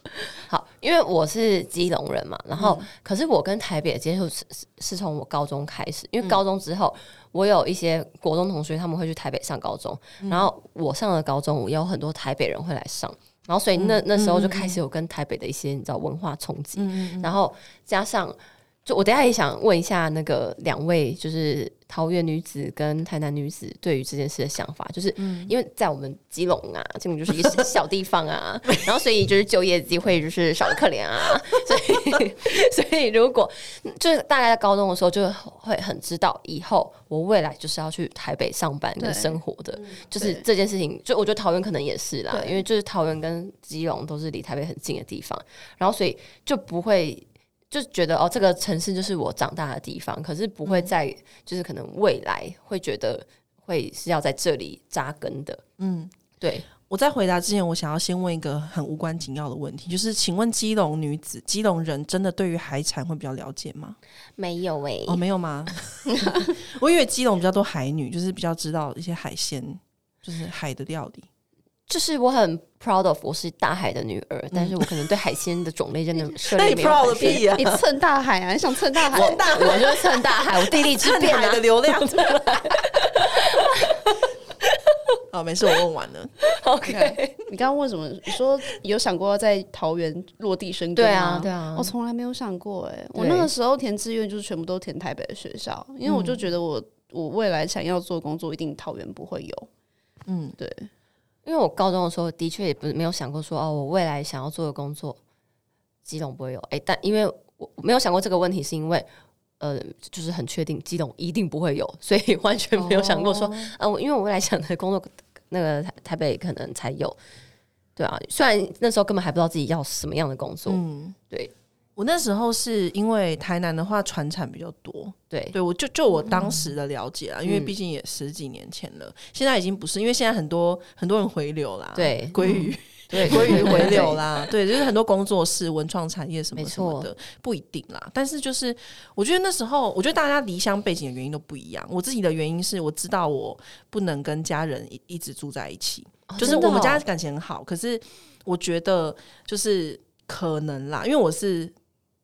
好，因为我是基隆人嘛，然后、可是我跟台北的接触是是是从我高中开始，因为高中之后、我有一些国中同学他们会去台北上高中，然后我上了高中，也有很多台北人会来上，然后所以那、那时候就开始有跟台北的一些你知道文化冲击，然后加上。就我等一下也想问一下那个两位，就是桃园女子跟台南女子对于这件事的想法，就是因为在我们基隆啊，基隆就是一个小地方啊，然后所以就是就业机会就是少的可怜啊， 所以 所以如果就是大家在高中的时候就会很知道以后我未来就是要去台北上班跟对生活的，就是对这件事情，就我觉得桃园可能也是啦，对因为就是桃园跟基隆都是离台北很近的地方，然后所以就不会。就觉得哦，这个城市就是我长大的地方，可是不嗯会在、就是可能未来会觉得会是要在这里扎根的，嗯，对，我在回答之前，我想要先问一个很无关紧要的问题，就是请问基隆女子、基隆人真的对于海产会比较了解吗？没有欸诶、哦，没 有吗？ 我以为基隆比较多海女，就是比较知道一些海鲜，就是海的料 理。就是我很 proud of 我是大海的女儿，但是我可能对海鲜的种类真 的涉嗯那猎你没有 proud 很个深。屁啊你蹭大海啊，你想蹭大海，大，我就趁大海，我地利之便 海啊的！流量 哦，没事，我 问完了。 OK，你刚刚问什么？你说有想过要在桃园落地生根对吗？啊，对啊哦我，从来没有想过哎、我那个时候填志愿就是全部都填台北的学校，因为我就觉得我、我未来想要做工作，一定桃园不会有。嗯，对，因为我高中的时候的确也不是没有想过说哦，我未来想要做的工作，基隆不会有。哎、但因为我我没有想过这个问题，是因为呃，就是很确定基隆一定不会有，所以 完全没有想过哦说，嗯、我因为我未来想的工作，那个台台北可能才有。对啊，虽然那时候根本还不知道自己要什么样的工作，嗯，对我那时候是因为台南的话，船产比较多，对对我就就我当时的了解啊，因为嗯毕竟也十几年前了，现在已经不是，因为现在很多很多人回流啦，， 对嗯鲑鱼、对，鲑鱼回流流，啦，对，就是很多工作室、文创产业什么没什么错的，不一定啦。但是就是，我觉得那时候，我觉得大家离乡背景的原因都不一样。我自己的原因是我知道我不能跟家人一一直住在一起，哦啊就是真的我们哦家感情很好，可是我觉得就是可能啦，因为我是